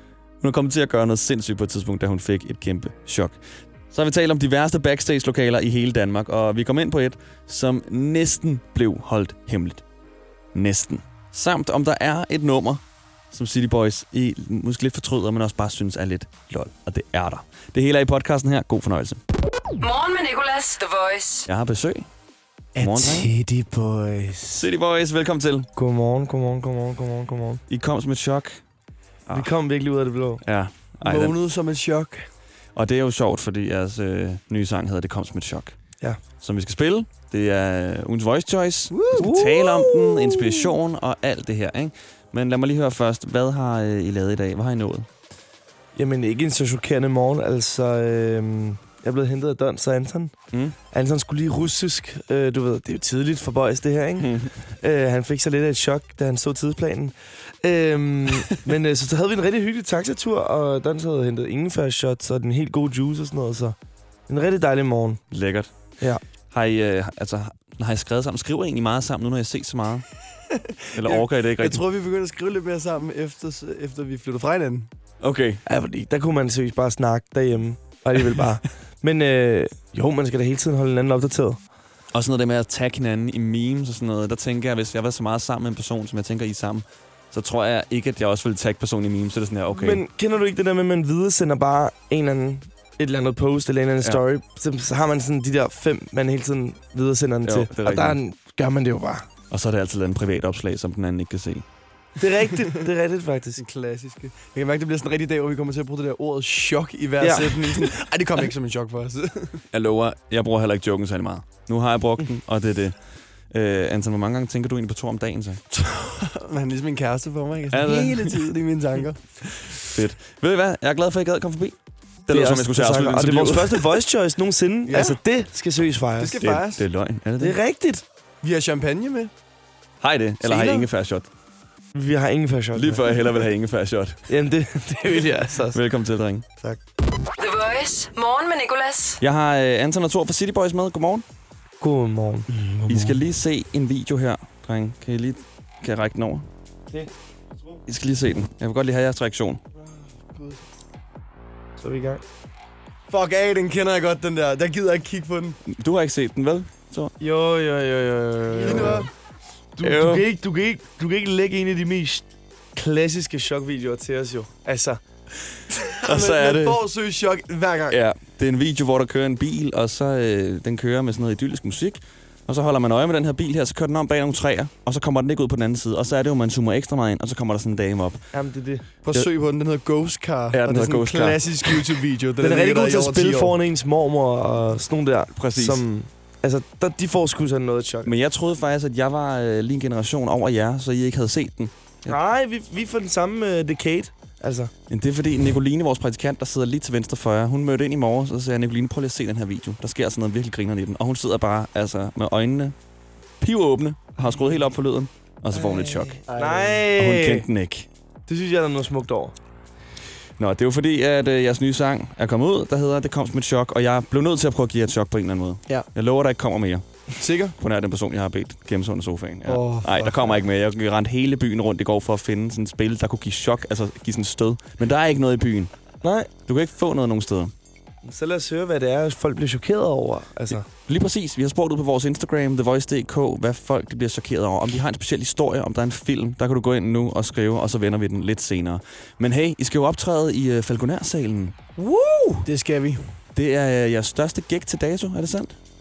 hun er kommet til at gøre noget sindssygt på et tidspunkt, da hun fik et kæmpe chok. Så har vi talt om de værste backstage-lokaler i hele Danmark, og vi kom ind på et, som næsten blev holdt hemmeligt. Næsten. Samt om der er et nummer, som City Boys i, måske lidt fortryder, men også bare synes er lidt lol. Og det er der. Det hele er i podcasten her. God fornøjelse. Morgen med Nicolas, The Voice. Jeg har besøg. af Godmorgen, Teddy Boys. City Boys, velkommen til. Godmorgen, godmorgen, godmorgen, godmorgen, godmorgen. I kom som et chok. Ah. Ah. Vi kom virkelig ud af det blå. Ja. Ej, den, Vågnede som et chok. og det er jo sjovt, fordi jeres øh, nye sang hedder Det kom som et chok. Ja. Som vi skal spille. Det er øh, ugens voice choice. Vi Uh! skal tale om den, inspiration og alt det her. Ikke? Men lad mig lige høre først, hvad har øh, I lavet i dag? Hvad har I nået? Jamen, ikke en så chokerende morgen. Altså, øhm, jeg er blevet hentet af Dons og Anton. Mm. Anton skulle lige russisk. Øh, du ved, det er jo tidligt for boys, det her, Mm? ikke? Øh, han fik så lidt af et chok, da han så tidsplanen. Øhm, men øh, så, så havde vi en rigtig hyggelig taxatur, og Dons havde hentet ingefær-shots og den helt gode juice og sådan noget. Så en rigtig dejlig morgen. Lækkert. Ja. Har I, øh, altså, har- har I skrevet sammen? Skriver I egentlig meget sammen, nu når jeg set så meget? Eller Jeg- orker I det ikke Jeg rigtigt? tror, vi begyndte at skrive lidt mere sammen, efter, efter vi flyttede fra hinanden. Okay. Ja, fordi der kunne man seriøst bare snakke derhjemme. Og alligevel bare. Men øh, jo, man skal da hele tiden holde hinanden opdateret. Og sådan noget der med at tagge hinanden i memes og sådan noget. Der tænker jeg, hvis jeg var så meget sammen med en person, som jeg tænker, I er sammen, så tror jeg ikke, at jeg også ville tagge personen i memes. Så er det sådan her, okay. Men kender du ikke det der med, at man videresender bare en eller anden, et eller andet post eller en eller anden Ja. ja. story? Så, så, har man sådan de der fem, man hele tiden videresender den Jo, det til. er Og der er rigtigt. en, gør man det jo bare. Og så er det altid lavet en privat opslag, som den anden ikke kan se. Det er rigtigt, det er rigtigt faktisk. Den klassiske. Jeg kan mærke, det bliver sådan en rigtig dag, hvor vi kommer til at bruge det der ordet chok i hver ja. Ja. sætning. Sådan, Ej, Altså, det kom ikke som en chok for os. Jeg lover, jeg bruger heller ikke joken særlig meget. Nu har jeg brugt den, og det er det. Øh, Anton, hvor mange gange tænker du egentlig på Thor om dagen så? Men han er ligesom en kæreste for mig. Jeg er Er sådan, det? hele tiden i mine tanker. Ved I hvad? Jeg er glad for, at I gad at komme forbi. Det, lyder er som, også- jeg skulle til at tak. afslutte Og det er vores interviewet. første voice choice nogensinde. Ja. Ja. Altså, det skal seriøst fejres. Det skal det, fejres. det er løgn. Er det Det det? er rigtigt. Vi har champagne med. Har I det? Eller har I Senere. ingefær-shot? Vi har ingen fashion. Lige før jeg hellere vil have ingefær-shot. Jamen, det, det vil jeg altså også. Velkommen til, drenge. The Voice. Morgen med Nicolas. Jeg har øh, Anton og Thor fra City Boys med. Godmorgen. Godmorgen. I skal lige se en video her, drenge. Kan I lige kan jeg række den over? Det. I skal lige se den. Jeg vil godt lige have jeres reaktion. Så er vi i gang. Fuck af, den kender jeg godt, den der. Der gider jeg ikke kigge på den. Du har ikke set den, vel? Jo, jo, jo, jo, jo. Lige nu op. Du, Jo. du, kan ikke, du, kan ikke, du kan ikke lægge en af de mest klassiske chokvideoer til os jo. Altså, Og så er man, det... Man får søge chok hver gang. Ja, det er en video, hvor der kører en bil, og så øh, den kører med sådan noget idyllisk musik. Og så holder man øje med den her bil her, så kører den om bag nogle træer, og så kommer den ikke ud på den anden side. Og så er det jo, man zoomer ekstra meget ind, og så kommer der sådan en dame op. jamen det er det. Prøv at søge på den. Den hedder Ghost Car. den og det hedder er sådan en Ghost Car. klassisk YouTube-video. Den, den er rigtig ligger god der til i at over 10 spille år. foran ens mormor og sådan nogle der. Præcis. Som, altså, der, de får sgu sådan noget chok. Men jeg troede faktisk, at jeg var øh, lige en generation over jer, så I ikke havde set den. Ja. Nej, vi, vi får den samme uh, decade. Altså, Men det er fordi Nicoline, vores praktikant, der sidder lige til venstre for jer, hun mødte ind i morges, og så sagde jeg, Nicoline, prøv lige at se den her video. Der sker altså noget virkelig grinerende i den. Og hun sidder bare altså, med øjnene pivåbne, og har skruet helt op for lyden, og så får hun et chok. Ej. nej. Og hun kendte den ikke. Det synes jeg, der er noget smukt over. Nå, det er jo fordi, at øh, jeres nye sang er kommet ud, der hedder Det kom som et chok, og jeg blev nødt til at prøve at give jer et chok på en eller anden måde. Ja. Jeg lover, der ikke kommer mere. Sikker? På nær den person, jeg har bedt gemme sig under sofaen. Ja. Åh, Nej, fuck. der kommer ikke mere. Jeg rendte hele byen rundt i går for at finde sådan et spil, der kunne give chok, altså give sådan et stød. Men der er ikke noget i byen. Nej. Du kan ikke få noget nogen steder. Så lad os høre, hvad det er, folk bliver chokeret over. Altså. Lige præcis. Vi har spurgt ud på vores Instagram, thevoice.dk, hvad folk de bliver chokeret over. Om de har en speciel historie, om der er en film. Der kan du gå ind nu og skrive, og så vender vi den lidt senere. Men hey, I skal jo optræde i øh, Falconer-salen. Det skal vi. Det er øh, jeres største gig til dato, er det sandt?